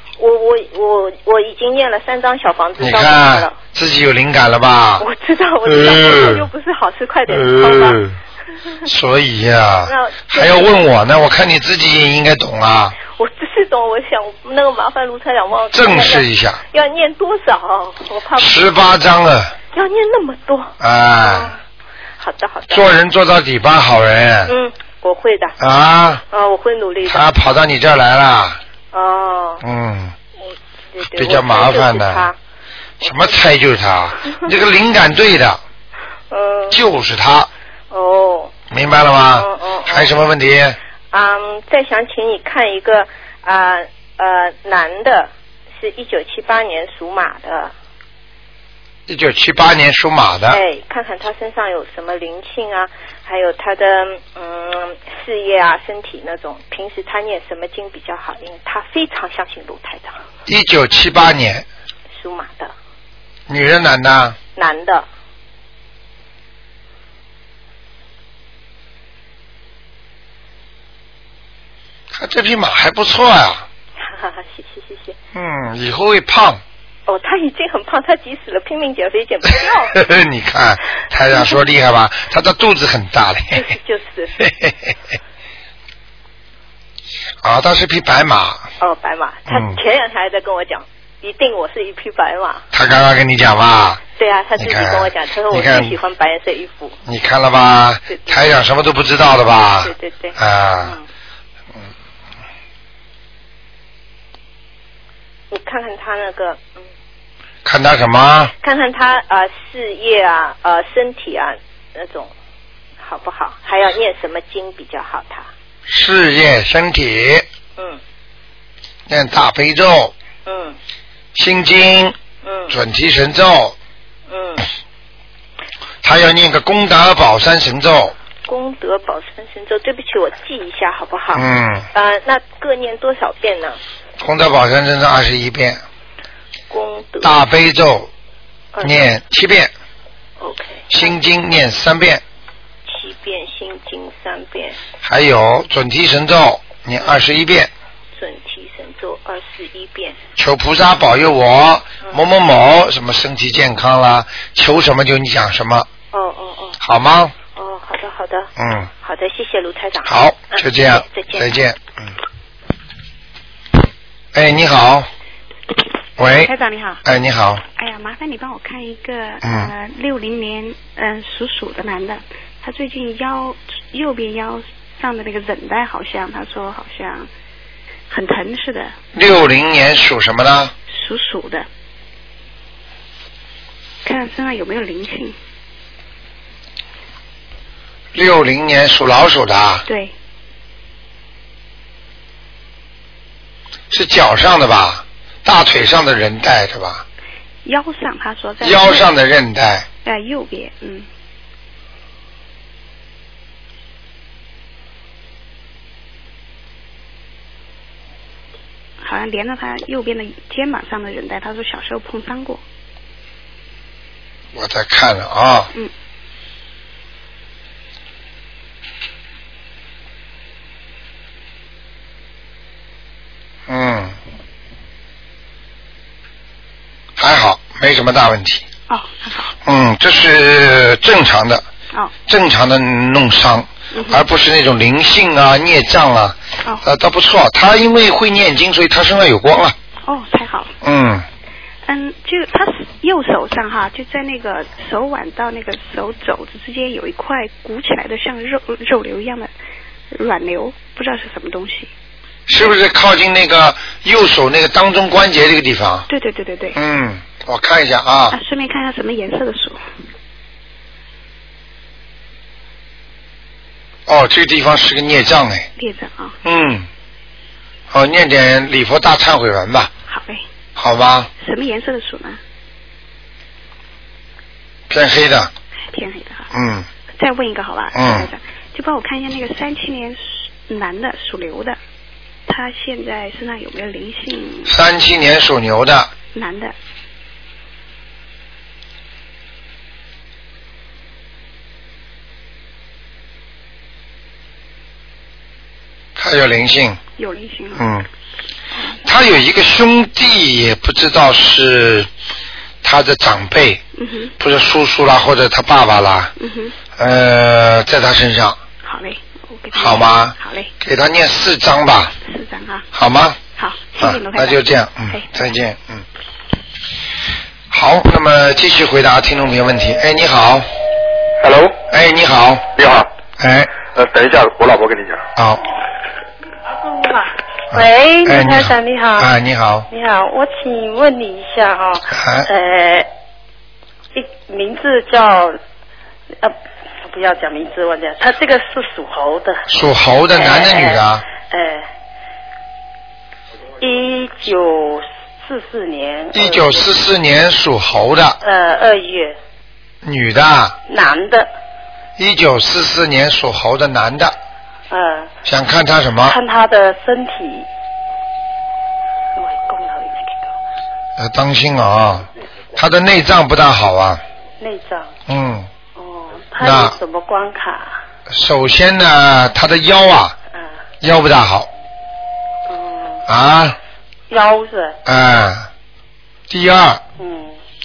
我我我我已经念了三张小房子你烧给他看了。自己有灵感了吧？我知道，我知道，嗯我又不是好事，快点烧吧。嗯，所以呀、那还要问我呢？我看你自己也应该懂啊，我只是懂，我想那个麻烦卢台长帮我看正看视一下，要要念多少？我怕十八章啊，要念那么多。啊哦，好的好的。做人做到底吧，好人嗯，我会的，啊，啊，我会努力的。他跑到你这儿来了，哦，嗯，我对对，比较我麻就是烦的他什么猜就是 他，你这个灵感对的，嗯，就是他，哦，明白了吗？嗯嗯嗯还有什么问题？嗯，再想请你看一个啊呃男的，是一九七八年属马的，一九七八年属马的，哎，看看他身上有什么灵性啊，还有他的嗯事业啊、身体那种，平时他念什么经比较好？因为他非常相信卢台长，一九七八年，属马的女人男的，男的，他这匹马还不错啊，哈哈哈， 谢谢谢谢。嗯，以后会胖。 哦，他已经很胖，他急死了，拼命减肥减不 掉，你看，台长说厉害吧？他的肚子很大嘞。 就是就是，啊，他是匹白马，哦，白马，他嗯前两天还在跟我讲，一定我是一匹白马。他刚刚跟你讲吧，对啊，他自己你看跟我讲，他说你我看最喜欢白颜色衣服。你看了吧对？对台长什么都不知道的吧？对对对。啊嗯，你看看他那个，嗯，看他什么？看看他啊、呃事业啊，呃，身体啊那种好不好？还要念什么经比较好？他，事业、身体，嗯念大悲咒、嗯心经、嗯准提神咒，嗯，他要念个功德宝山神咒。功德宝山神咒，对不起，我记一下好不好？嗯，呃，那各念多少遍呢？功德宝山神咒二十一遍，功德大悲咒呃念七遍， OK 心经念三遍。七遍，心经三遍，还有准提神咒念二十一遍，准提神咒二十一遍，嗯求菩萨保佑我某某某什么身体健康啦，求什么就你想什么，哦哦哦好吗？哦，好的好的，嗯，好的，谢谢卢台长。好，嗯就这样，再见再见，嗯。哎，你好，喂台，长你好。哎，你好，哎呀，麻烦你帮我看一个嗯呃六零年嗯、呃属鼠的男的，他最近腰右边腰上的那个韧带好像他说好像很疼似的，六零年属什么呢？属鼠的，看看身上有没有灵性。六零年属老鼠的啊，对，是脚上的吧？大腿上的韧带对吧？腰上他说在腰上的韧带。在右边，嗯，好像连着他右边的肩膀上的韧带，他说小时候碰伤过。我再看了啊。嗯。嗯，还好，没什么大问题。哦，嗯，这是正常的，哦，嗯正常的弄伤，而不是那种灵性啊、孽障啊，哦呃，倒不错。他因为会念经，所以他身上有光了。哦，太好了。嗯，嗯，就他右手上哈，就在那个手腕到那个手肘子之间有一块鼓起来的像肉肉瘤一样的软瘤，不知道是什么东西。是不是靠近那个右手那个当中关节这个地方？啊对对对对对。嗯，我看一下啊。啊，顺便看看什么颜色的鼠。哦，这个地方是个孽障哎。列着啊，嗯，好，念点礼佛大忏悔文吧，好嘞。好吧？什么颜色的鼠呢？偏黑的，哎天黑的哈。嗯，再问一个好吧，嗯台长，就帮我看一下那个三七年属男的属牛的，他现在身上有没有灵性？三七年属牛的，男的，他有灵性，有灵性啊。嗯，他有一个兄弟，也不知道是他的长辈，嗯哼，不是叔叔啦，或者他爸爸啦，嗯哼，呃，在他身上，好嘞，我给他好吗？好嘞，给他念四章吧，四张啊，好吗？好，谢啊谢罗，台那长。就这样，嗯哎，再见，嗯。好，那么继续回答听众朋友问题。哎，你好， Hello，哎，你好，你好，哎，呃，等一下，我老婆跟你讲，好，啊喂，啊哎卢台长你好，啊，你好，你好，我请问你一下哈、啊呃，一名字叫呃，不要讲名字，我讲他这个是属猴的，属猴的男的女的啊？呃，一九四四年，一九四四年属猴的呃二月女的，啊男的，一九四四年属猴的男的，呃，想看他什么？看他的身体，呃，当心啊，他的内脏不大好啊，内脏，嗯，哦他那有什么关卡？首先呢，他的腰啊，腰不大好，啊，腰是吧？啊，第二，嗯，